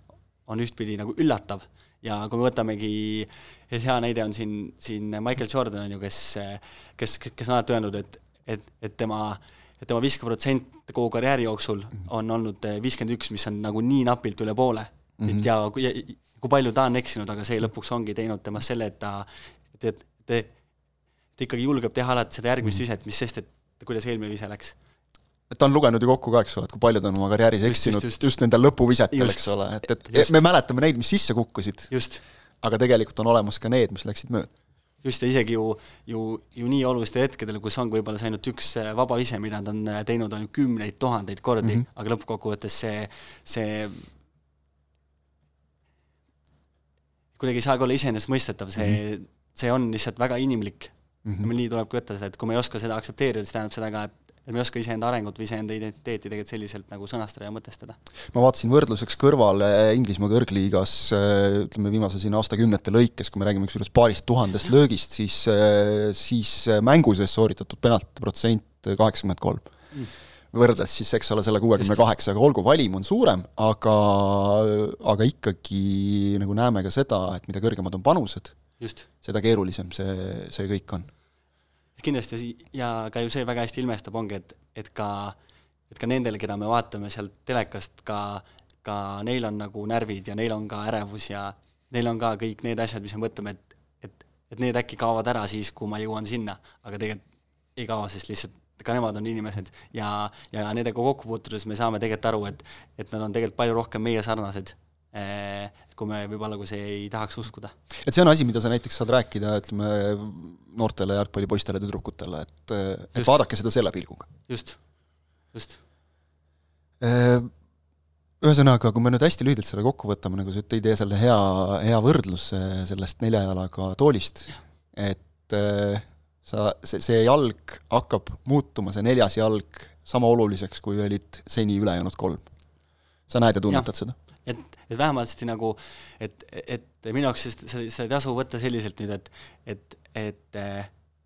on ühtpidi nagu üllatav ja kui me võtamegi, hea näide on siin, siin Michael Jordan on ju, kes, kes, kes on alati öelnud, et, et, et tema, et tema viskeprotsent kogu karjääri jooksul on olnud viiskümmend üks, mis on nagu nii napilt üle poole mm. -hmm. et ja kui, kui palju ta on eksinud, aga see lõpuks ongi teinud temast selle, et ta, et, et, et ta ikkagi julgeb teha alati seda järgmist mm. viset, mis sest, et kuidas eelmine vise läks et ta on lugenud ju kokku ka, eks ole, et kui palju ta on oma karjääris eksinud just, just, just nendel lõpuvisetel, eks ole, et, et just. me mäletame neid, mis sisse kukkusid. aga tegelikult on olemas ka need, mis läksid mööda. just, ja isegi ju, ju, ju nii olulistel hetkedel, kus ongi võib-olla see ainult üks äh, vaba vise, mida ta on äh, teinud, on ju kümneid tuhandeid kordi mm, -hmm. aga lõppkokkuvõttes see, see kuidagi ei saagi olla iseenesestmõistetav, see mm, -hmm. see on lihtsalt väga inimlik mm. -hmm. nii tulebki võtta seda, et kui me ei oska seda aktsepteerida, siis tähendab seda ka, et et me ei oska iseenda arengut või iseenda identiteeti tegelikult selliselt nagu sõnastada ja mõtestada. ma vaatasin võrdluseks kõrvale Inglismaa kõrgliigas ütleme, viimase siin aastakümnete lõikes, kui me räägime kusjuures paarist tuhandest löögist, siis, siis mängu sees sooritatud penaltide protsent kaheksakümmend kolm mm. võrdles siis, eks ole, selle kuuekümne kaheksaga, olgu, valim on suurem, aga, aga ikkagi nagu näeme ka seda, et mida kõrgemad on panused, seda keerulisem see, see kõik on kindlasti ja ka ju see väga hästi ilmestab, ongi, et, et ka, et ka nendel, keda me vaatame sealt telekast, ka, ka neil on nagu närvid ja neil on ka ärevus ja neil on ka kõik need asjad, mis me mõtleme, et, et, et need äkki kaovad ära siis, kui ma jõuan sinna, aga tegelikult ei kao, sest lihtsalt ka nemad on inimesed ja, ja nendega kokku puutudes me saame tegelikult aru, et, et nad on tegelikult palju rohkem meie sarnased Eh, kui me võib-olla, kui see ei tahaks uskuda. et see on asi, mida sa näiteks saad rääkida, ütleme, noortele jalgpallipoistele, tüdrukutele, et, et vaadake seda selle pilguga. just, just. Eh, ühesõnaga, kui me nüüd hästi lühidalt selle kokku võtame, nagu sa tõid selle hea, hea võrdluse sellest nelja jalaga toolist, et eh, sa, see, see jalg hakkab muutuma, see neljas jalg, sama oluliseks, kui olid seni ülejäänud kolm. sa näed ja tunnetad ja. seda? Et, et vähemasti nagu, et, et minu jaoks seda, ei tasu võtta selliselt nüüd, et, et, et,